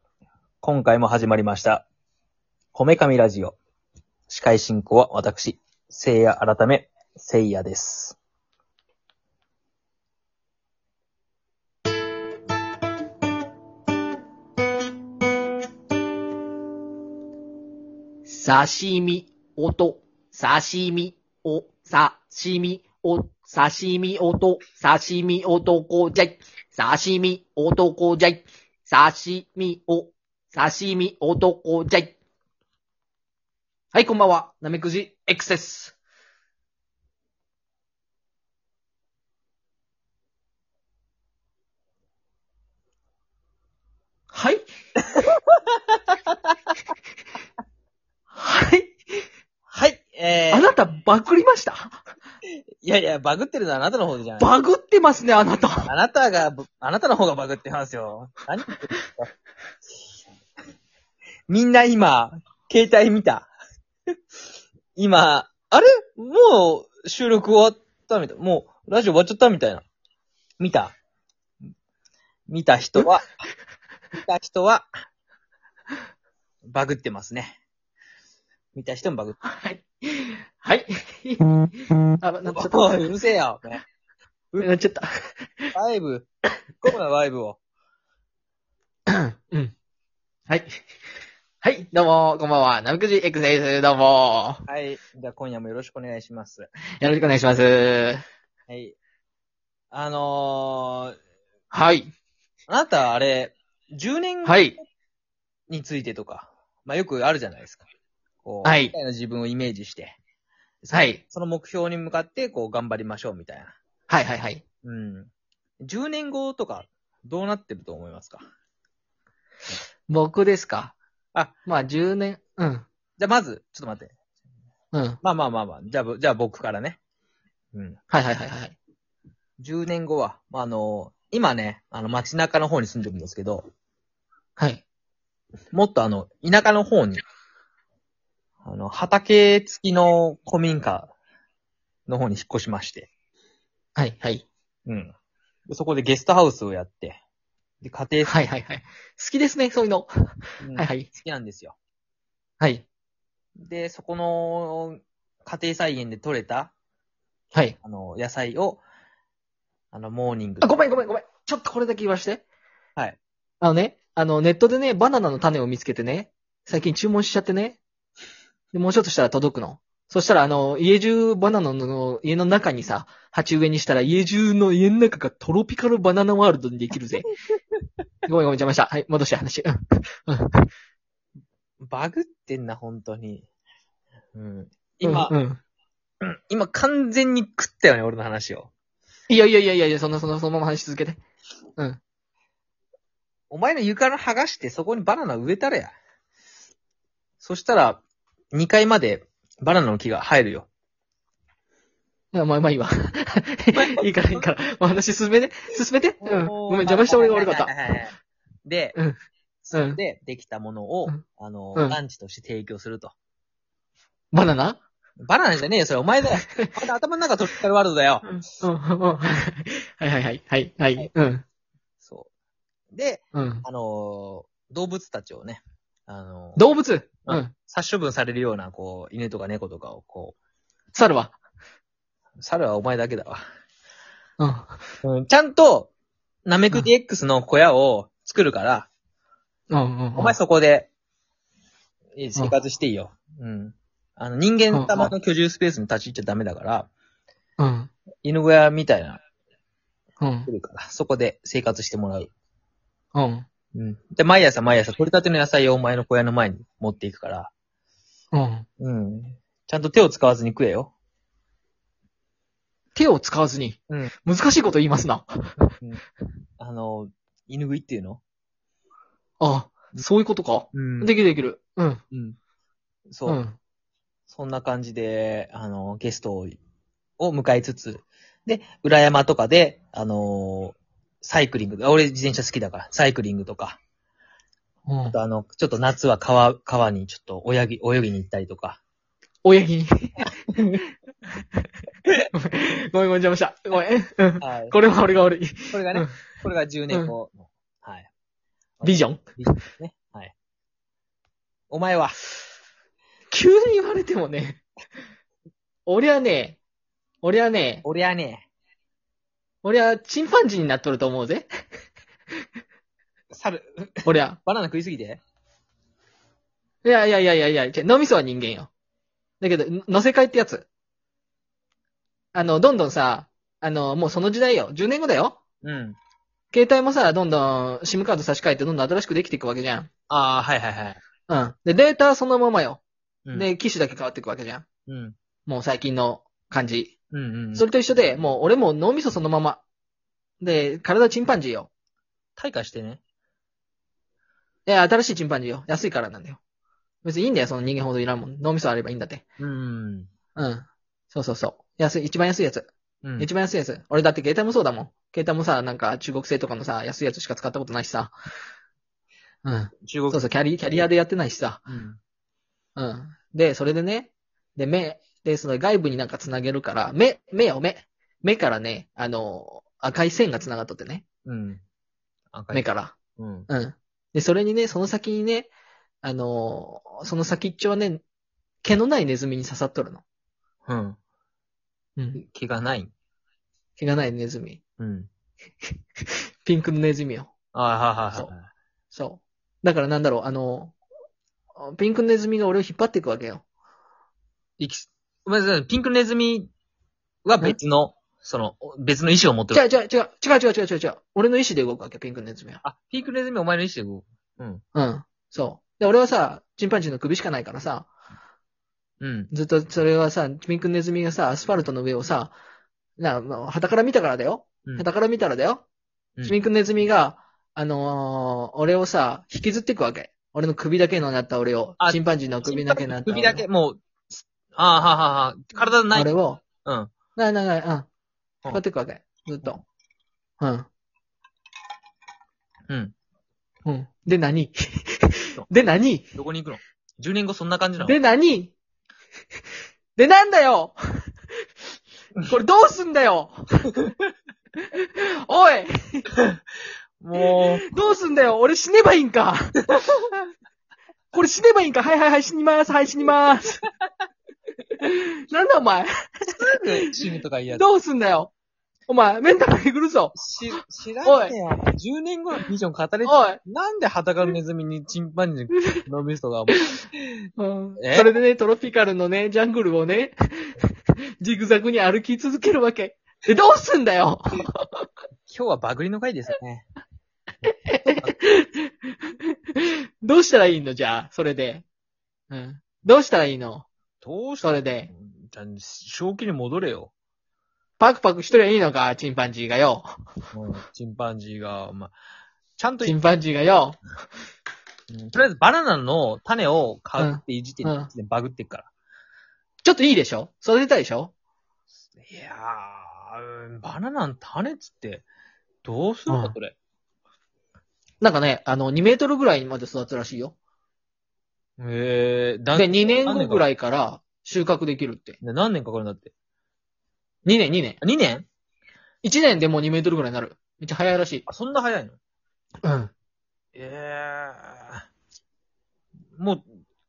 今回も始まりました。こめかみラジオ。司会進行は私、聖夜改め、聖夜です。刺身、音、刺身、お、刺身、お、刺身、音、刺身、男じゃい。刺身、男じゃい。刺身、お、刺身、男じゃい。はい、こんばんは。なめくじ X です。はいはい。はい、えあなた、バグりましたいやいや、バグってるのはあなたの方じゃない。バグってますね、あなた。あなたがぶ、あなたの方がバグってますよ。何言ってるんですかみんな今、携帯見た。今、あれもう収録終わったみたい。もうラジオ終わっちゃったみたいな。見た。見た人は、見た人は、バグってますね。見た人もバグってはい。はい。あ、なっちゃっおた。い、うるせえよ。ねなっちゃった。ワイブ。こむな、ワイブを。うん。はい。はい、どうも、こんばんは。ナムクジ X です。どうも。はい。じゃあ今夜もよろしくお願いします。よろしくお願いします。はい。あのー、はい。あなた、あれ、10年はい。についてとか、まあよくあるじゃないですか。こう、はい未来の自分をイメージして、はい。その目標に向かって、こう、頑張りましょうみたいな。はい、はい、はい。うん。10年後とか、どうなってると思いますか僕ですかあ、まあ、10年、うん。じゃあまず、ちょっと待って。うん。まあまあまあまあ、じゃあ、ぶじゃあ僕からね。うん。はい、はい、はい、はい。 10年後は、まああのー今ね、あの、街中の方に住んでるんですけど、はい。もっとあの、田舎の方に、あの、畑付きの古民家の方に引っ越しまして、はい、はい。うん。でそこでゲストハウスをやって、で、家庭、はい、はい、はい。好きですね、そういうの。うんはい、好はい。きなんですよ。はい。で、そこの家庭菜園で採れた、はい。あの、野菜を、あの、モーニング。あ、ごめんごめんごめん。ちょっとこれだけ言わして。はい。あのね、あの、ネットでね、バナナの種を見つけてね、最近注文しちゃってね。で、もうちょっとしたら届くの。そしたら、あの、家中、バナナの、家の中にさ、鉢植えにしたら、家中の家の中がトロピカルバナナワールドにで きるぜ。ごめんごめん、邪魔した。はい、戻して話。うんバグってんな、本当に。うん。今、うんうん。今完全に食ったよね、俺の話を。いやいやいやいやいや、その、その、そのまま話し続けて。うん。お前の床の剥がしてそこにバナナ植えたらや。そしたら、2階までバナナの木が生えるよ。いやまあまあい いわ。いいからいいから。お話進めて、進めて。うん。ごめん、邪魔した俺が悪かったはい。はいはいはいで、うんそれうんで、できたものを、うんあの、うんランチとして提供すると。バナナバナナじゃねえよ、それ。お前 だよ。お前の頭の中トロピカルワールドだよ。うん、うん、うん。はいはいはい、はい、はい、うん、そう。で、うん。あのー動物たちをね、あのー動物うん。殺処分されるような、こう、犬とか猫とかを、こ猿はう、猿はお前だけだわ。うん。うん、ちゃんと、ナメクジ X の小屋を作るから、うん、うん。お前そこで、いいん生活していいよ。うん。あの、人間様の居住スペースに立ち入っちゃダメだから、うん、犬小屋みたいな、うん来、るから、そこで生活してもらう。うん、うん。で、毎朝毎朝、取り立ての野菜をお前の小屋の前に持っていくから、うん。うん。ちゃんと手を使わずに食えよ。手を使わずに。うん。難しいこと言いますな。あの、犬食いっていうのあそういうことか。うんできるできる。うん、うん。そうう。ん。そんな感じで、あの、ゲストをを迎えつつ、で、裏山とかで、あのーサイクリング、あ俺自転車好きだから、サイクリングとか、うん あとあの、ちょっと夏は川、川にちょっと泳ぎ、泳ぎに行ったりとか、親に。 ごめんごめん、邪魔した。ごめん。うんはい。これは俺が悪い。これがうねん、これが10年後の、はい。ビジョンビジョンですね。はい。お前は。急に言われてもね、俺はね、俺はね、俺はね、俺はチンパンジーになっとると思うぜ。猿、俺は。バナナ食いすぎて。いやいやいやいやいや、違う脳みそは人間よ。だけど、ん乗せ替えってやつ。あの、どんどんさ、あの、もうその時代よ。10年後だよ。うん。携帯もさ、どんどん SIM カード差し替えてどんどん新しくできていくわけじゃん。ああ、はいはいはい。うん。で、データはそのままよ。うん、で、機種だけ変わっていくわけじゃん。うん。もう最近の感じ。うんうん。それと一緒で、もう俺も脳みそそのまま。で、体チンパンジーよ。退化してね。いや、新しいチンパンジーよ。安いからなんだよ。別にいいんだよ、その人間ほどいらんもん。脳みそあればいいんだって。うん。うん。そうそうそう。安い、一番安いやつ。うん。一番安いやつ。俺だって携帯もそうだもん。携帯もさ、なんか中国製とかのさ、安いやつしか使ったことないしさ。うん。中そう国。そう、キャリ、キャリアでやってないしさ。うん。うん。で、それでね、で、目、で、その外部になんか繋げるから、目、目よ、目。目からね、あの、赤い線が繋がっとってね。うん。赤目い。から。うん。うん。で、それにね、その先にね、あのーその先っちょはね、毛のないネズミに刺さっとるの。うん。うん。毛がない。毛がないネズミ。うん。ピンクのネズミよ。ああ、はいそはういはい。そう。だからなんだろう、あのーピンクのネズミが俺を引っ張っていくわけよ。いき、まず、ピンクネズミは別の、その、別の意思を持って違る。う違う違う、違う違う違う違う違う。俺の意思で動くわけよ、ピンクのネズミは。あ、ピンクネズミはお前の意思で動く。うん。うん。そう。で、俺はさ、チンパンジーの首しかないからさ、うん。ずっとそれはさ、ピンクネズミがさ、アスファルトの上をさ、な、まあ、旗から見たからだよ。うん旗から見たらだよ。うんピンクネズミが、あのー俺をさ、引きずっていくわけ。俺の首だけのなった俺を。あチンパンジーの首だけになった首俺をだけ、もう、ああ、はあはあはあ、体ない。俺を。うん。ないないない、うん。引っ張っていくわけ。ずっと。うん。うん。うん。で何で何どこに行くの ?10 年後そんな感じなので何でなんだよこれどうすんだよおいもどうすんだよ俺死ねばいいんかこれ死ねばいいんかはいはいはい死にますはい死にますなんだお前う、死ぬとか言いやつ。どうすんだよお前、メンタルえぐるぞし、知らんねや。10年後のビジョン語れて、おい、なんで裸のネズミにチンパンジーのミストが、うんえそれでね、トロピカルのね、ジャングルをね、 ジグザグに歩き続けるわけ。で、どうすんだよ今日はバグりの回ですね。どうしたらいいのじゃあ、それで。うん。どうしたらいいのどうしたそられで。じゃあ正気に戻れよ。パクパクしとりゃいいのかチンパンジーがよ。うんチンパンジーが、まあ、ちゃんと、チうんンパンジーがよ。とりあえずバナナの種を買うっていう時点うんうんでバグってっから。ちょっといいでしょ育てたいでしょいやー、うんバナナの種っつって、どうするんうだんそれ。なんかね、あの、2メートルぐらいまで育つらしいよ。えー、だで、2年後ぐらい。いから収穫できるって。何年かかるんだって。 2年、2年。 2年1年でもう2メートルぐらいになる。めっちゃ早いらしい。あ、そんな早いのうん。ええもう、